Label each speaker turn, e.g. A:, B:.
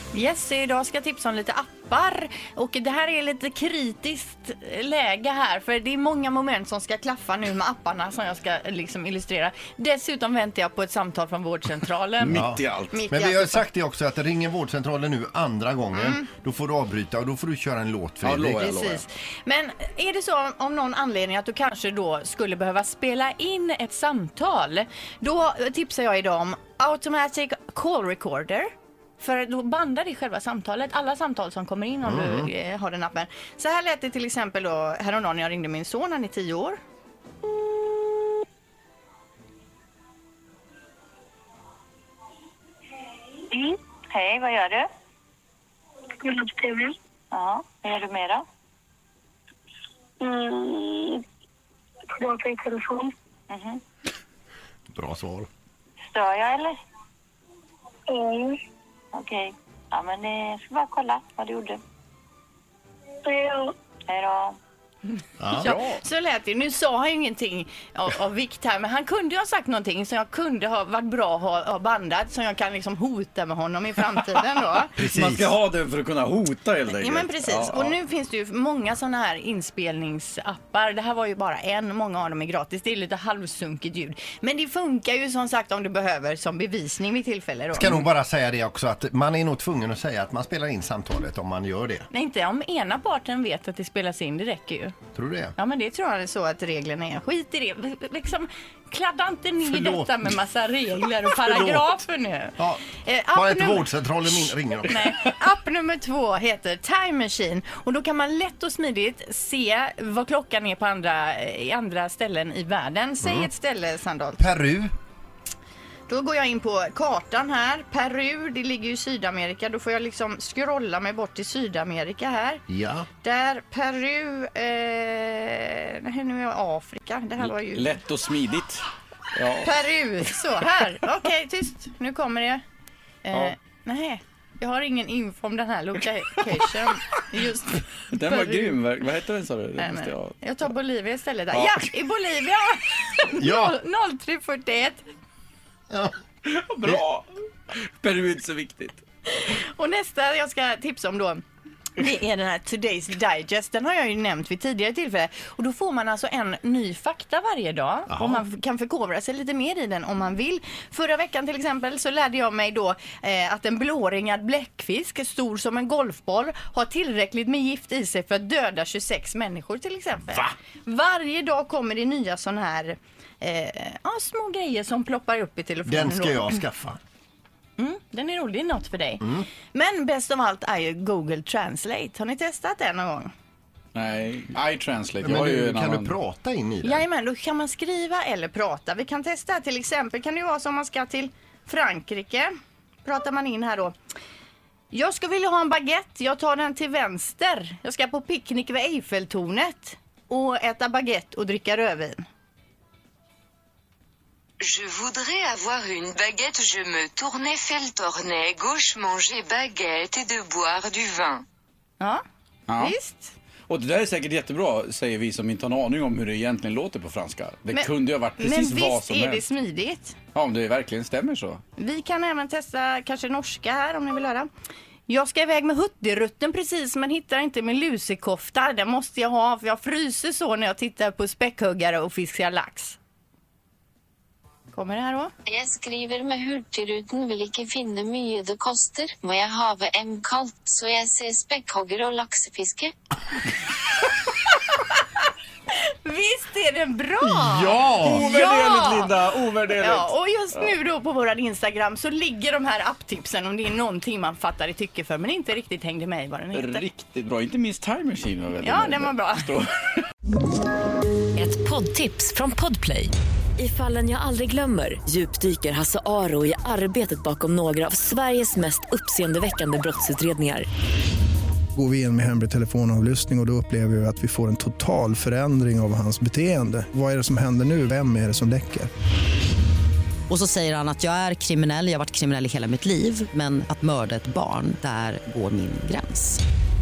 A: Yes, idag ska jag tipsa om lite appar. Och det här är lite kritiskt eh, läge här för det är många moment som ska klaffa nu med apparna som jag ska liksom illustrera. Dessutom väntar jag på ett samtal från vårdcentralen.
B: Mitt i allt.
A: Mitt
C: Men
A: i
C: vi har
A: allt.
C: sagt det också att ringer vårdcentralen nu andra gången
A: Mm.
C: då får du avbryta och då får du köra en låt
B: Ja,
C: Fredrik.
B: lovar jag.
A: Precis. Men är det så om någon anledning att du kanske då skulle behöva spela in ett samtal, då tipsar jag idag om Automatic Call Recorder. För då bandar det själva samtalet, alla samtal som kommer in om du eh, har den appen. Så här lät det till exempel då häromdagen när jag ringde min son, han är 10 år.
D: Mm. Hej, vad gör du?
E: Kolla på TV.
D: Ja, vad gör du mera?
E: Mm. Prata i telefon.
C: Bra svar.
D: Stör jag eller?
E: Mm.
D: Okej. Ja, men eh, jag ska bara kolla vad du gjorde.
E: Ja.
D: Hej då.
A: Ja, så lät det. Nu sa han ju ingenting av, av vikt här, men han kunde ju ha sagt någonting som jag kunde ha varit bra att ha, ha bandat, som jag kan liksom hota med honom i framtiden då.
B: Man ska ha den för att kunna hota helt enkelt.
A: Ja men precis.
B: Ja, ja.
A: Och nu finns det ju många sådana här inspelningsappar. Det här var ju bara en. Många av dem är gratis. Det är lite halvsunkigt ljud. Men det funkar ju som sagt om du behöver som bevisning vid tillfälle då.
C: Ska nog bara säga det också att man är nog tvungen att säga att man spelar in samtalet om man gör det.
A: Nej, inte om ena parten vet att det spelas in. Det räcker ju.
C: Tror du det?
A: Ja, men det tror jag är så att reglerna är. Skit i det. V- v- Liksom, kladda inte ner
C: Förlåt.
A: detta med massa regler och paragrafer nu.
C: Ja.
A: Eh,
C: Bara
A: app
C: inte
A: nummer-
C: vårdcentralen min- ringer också.
A: Nej. App nummer två heter Time Machine och då kan man lätt och smidigt se vad klockan är på andra, i andra ställen i världen. Säg
B: Mm.
A: ett ställe Sandal.
C: Peru.
A: Då går jag in på kartan här. Peru, det ligger ju i Sydamerika. Då får jag liksom scrolla mig bort till Sydamerika här.
C: Ja.
A: Där Peru, eh, nej, nu är jag i Afrika. Det här var ju...
B: Lätt och smidigt. Ja.
A: Peru, så här. Okej, tyst. Nu kommer det. Eh,
B: Ja.
A: Nej, jag har ingen info om den här location. Just
B: Den var
A: Peru.
B: grym. Vad vad heter den sa du?
A: Nej,
B: Den måste
A: men
B: jag-
A: Jag tar Bolivia istället där.
B: Ja.
A: Ja, i Bolivia!
C: Ja.
A: 03.41.
C: ja.
B: Bra! Peru är inte så viktigt.
A: Och nästa jag ska tipsa om då det är den här Today's Digest. Den har jag ju nämnt vid tidigare tillfälle. Och då får man alltså en ny fakta varje dag. Och man f- kan förkovra sig lite mer i den om man vill. Förra veckan till exempel så lärde jag mig då eh, att en blåringad bläckfisk, stor som en golfboll, har tillräckligt med gift i sig för att döda 26 människor till exempel. Varje dag kommer det nya sådana här eh, ja, små grejer som ploppar upp i telefonen.
C: Den ska
A: då.
C: jag skaffa.
A: Mm, Den är rolig, något för dig.
B: Mm.
A: Men bäst av allt är ju Google Translate. Har ni testat det någon gång?
B: Nej, iTranslate. Jag
C: Men
B: har ju
C: du,
B: en
C: kan
B: annan...
C: du prata in i den?
A: Jajamän, då kan man skriva eller prata. Vi kan testa här till exempel. Kan det ju vara som om man ska till Frankrike. Pratar man in här då. Jag skulle vilja ha en baguette. Jag tar den till vänster. Jag ska på picknick vid Eiffeltornet och äta baguette och dricka rödvin.
F: Je voudrais avoir une baguette, je me tournais, fait le tournais gauche, manger baguette et de boire du vin.
A: Ja,
B: Ja.
A: visst.
B: Och det där är säkert jättebra, säger vi som inte har en aning om hur det egentligen låter på franska. Det
A: Men-
B: kunde ju ha varit
A: Men
B: precis vad
A: visst
B: som
A: är det
B: helst.
A: smidigt?
B: Ja, om det verkligen stämmer så.
A: Vi kan även testa kanske norska här om ni vill höra. Jag ska iväg med huttirutten precis men hittar inte min lusekofta. Den måste jag ha för jag fryser så när jag tittar på späckhuggare och fiskar lax. Kommer det här då?
G: Jeg skriver med Hurtigruten vil ikke finne mye det koster, må jeg have M kaldt, så jeg ser spekkhogger og laksefiske.
A: Visst är den bra!
C: Ja!
B: Ovärderligt Linda, ovärderligt!
A: Ja, och just nu då på våran Instagram så ligger de här apptipsen om det är någonting man fattar i tycke för men inte riktigt hängde med i vad den heter.
B: Riktigt bra, inte minst Time Machine var väldigt
A: Ja,
B: nöjd
A: den var
B: med.
A: bra.
B: Står-
H: Ett poddtips från Podplay. I fallen jag aldrig glömmer djupdyker Hasse Aro i arbetet bakom några av Sveriges mest uppseendeväckande brottsutredningar.
I: går vi in med hemlig telefonavlyssning och, och då upplever vi att vi får en total förändring av hans beteende. Vad är det som händer nu? Vem är det som läcker?
J: Och så säger han att jag är kriminell, jag har varit kriminell i hela mitt liv men att mörda ett barn, där går min gräns.